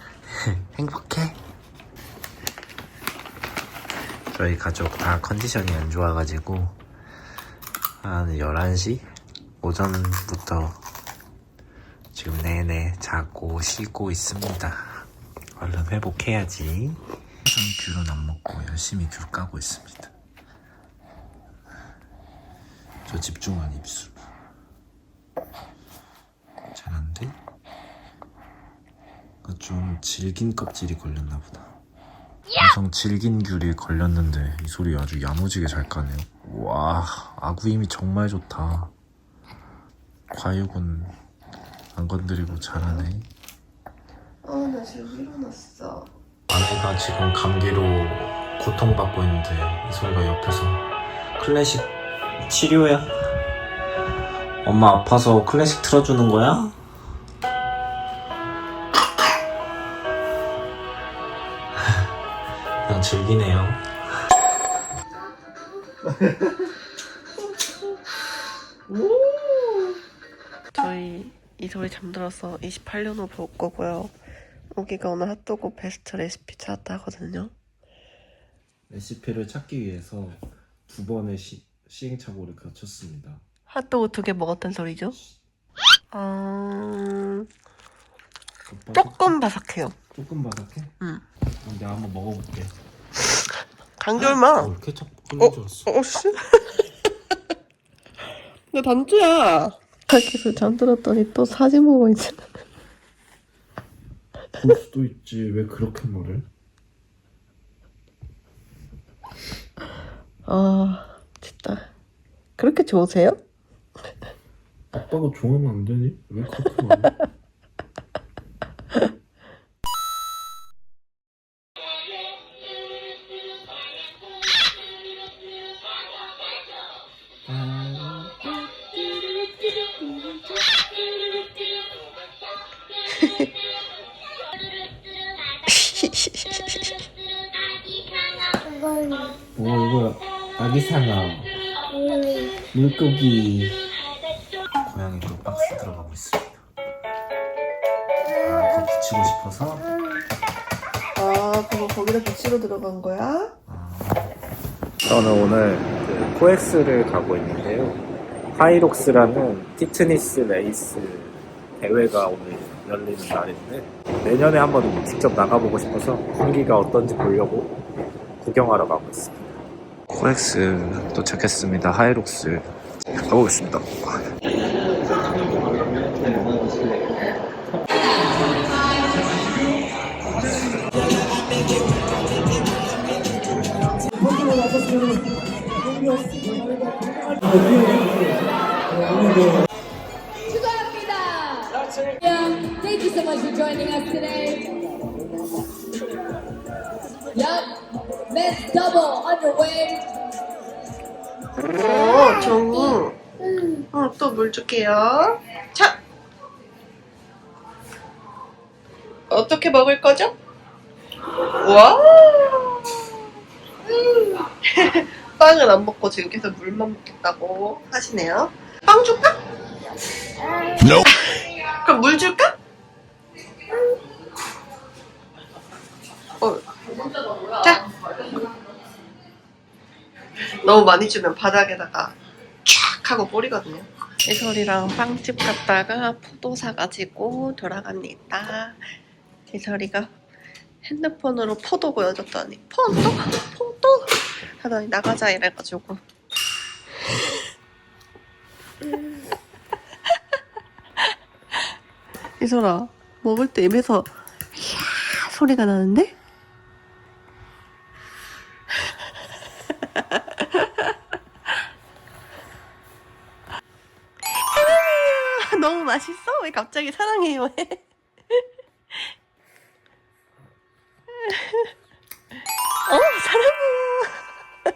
행복해? 저희 가족 다 컨디션이 안 좋아가지고 한 11시 오전부터 지금 내내 자고 쉬고 있습니다. 얼른 회복해야지. 전 귤은 안 먹고 열심히 귤 까고 있습니다. 저 집중한 입술. 잘안돼? 그좀 질긴 껍질이 걸렸나 보다. 엄청 질긴 귤이 걸렸는데 이 소리 아주 야무지게 잘 까네요. 와, 아구 힘이 정말 좋다. 과육은 안 건드리고 잘하네. 아나 지금 일어났어 아기가 지금 감기로 고통받고 있는데 이 소리가 옆에서 클래식 치료야. 엄마 아파서 클래식 틀어주는 거야? 그냥 즐기네요. 저희 이소리 잠들어서 28년 후 볼 거고요 여기가 오늘 핫도그 베스트 레시피 찾았다 하거든요 레시피를 찾기 위해서 두 번의 시, 시행착오를 거쳤습니다. 핫도그 두 개 먹었단 소리죠? 아... 조금 바삭해요 조금 바삭해? 응. 그럼 내가 한번 먹어볼게. 간결마 어, 케첩 흘린 줄 알았어. 어 씨 나 단주야 밖에서 잠들었더니 또 사진 보고 있어 볼 수도 있지. 왜 그렇게 말해? 아 진짜 그렇게 좋으세요? 아빠가 좋아하면 안 되니? 왜 그렇게 말해? 이건 오 이거 아기 상어 음, 물고기 고양이도 박스 들어가고 있습니다. 아 이거 붙이고 싶어서? 아, 그거 거기다 붙이러 들어간 거야? 저는 오늘 그 코엑스를 가고 있는데요. 하이록스라는 피트니스 레이스 대회가 오늘 열리는 날인데 내년에 한번 직접 나가보고 싶어서 공기가 어떤지 보려고 구경하러 가고 있습니다 코엑스 도착했습니다 하이록스 가보겠습니다 Yeah, thank you so much for joining us today. Yup, men's double underway. 어, 정우. 어, 또 물 줄게요. 자! 어떻게 먹을 거죠? 와! 음. 빵은 안 먹고 지금 계속 물만 먹겠다고 하시네요. 빵 줄까? 그럼 물 줄까? 어. 자! 너무 많이 주면 바닥에다가 촥 하고 뿌리거든요. 이설이랑 빵집 갔다가 포도 사가지고 돌아갑니다. 이설이가 핸드폰으로 포도 보여줬더니 포도? 포도? 하더니 나가자 이래가지고 이설아 먹을 때 입에서 이야 소리가 나는데? 왜 갑자기 사랑해요? 해? 어, 사랑해요.